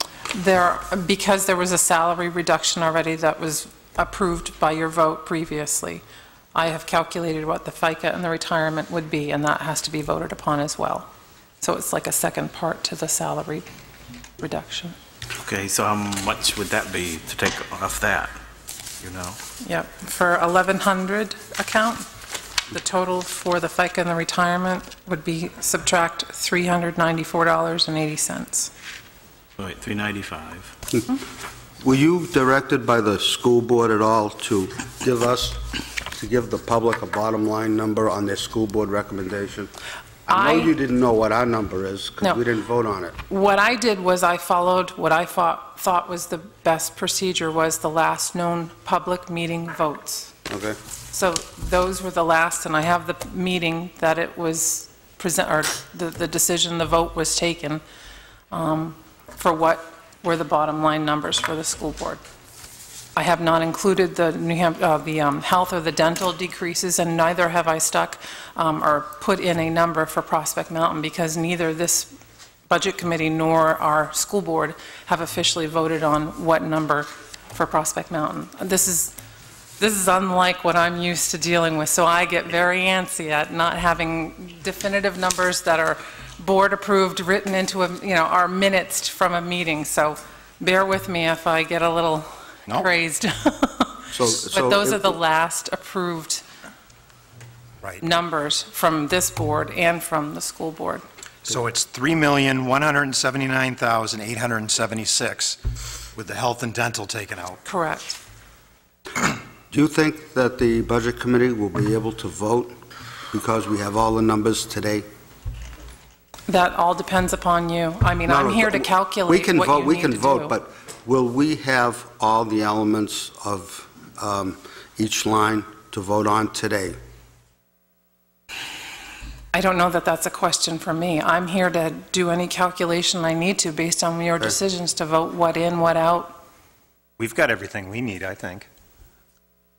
There, because there was a salary reduction already that was approved by your vote previously, I have calculated what the FICA and the retirement would be, and that has to be voted upon as well. So it's like a second part to the salary reduction. Okay, so how much would that be to take off that, you know? Yep, for 1,100 account, the total for the FICA and the retirement would be subtract $394.80. Right, 395. Were you directed by the school board at all to give us, to give the public a bottom-line number on their school board recommendation? I I- know you didn't know what our number is, No. because we didn't vote on it. What I did was I followed what I thought, thought was the best procedure was the last known public meeting votes. Okay. So those were the last, and I have the meeting that it was present, or the, the decision, the vote was taken um, for what were the bottom line numbers for the school board. I have not included the New Hampshire, uh, the um, health or the dental decreases, and neither have I stuck um, or put in a number for Prospect Mountain because neither this budget committee nor our school board have officially voted on what number for Prospect Mountain. This is, this is unlike what I'm used to dealing with, so I get very antsy at not having definitive numbers that are board-approved, written into, a you know, are minutes from a meeting, so bear with me if I get a little No. crazed. So- so But those are if- the last approved Right. numbers from this board and from the school board. So it's 3,179,876 with the health and dental taken out. Correct. Do you think that the Budget Committee will be able to vote because we have all the numbers today? That all depends upon you. I mean, I'm No, no, here to we- calculate we what you can need to vote- do. We can vote, but will we have all the elements of um, each line to vote on today? I don't know that that's a question for me. I'm here to do any calculation I need to based on your decisions to vote what in, what out. We've got everything we need, I think.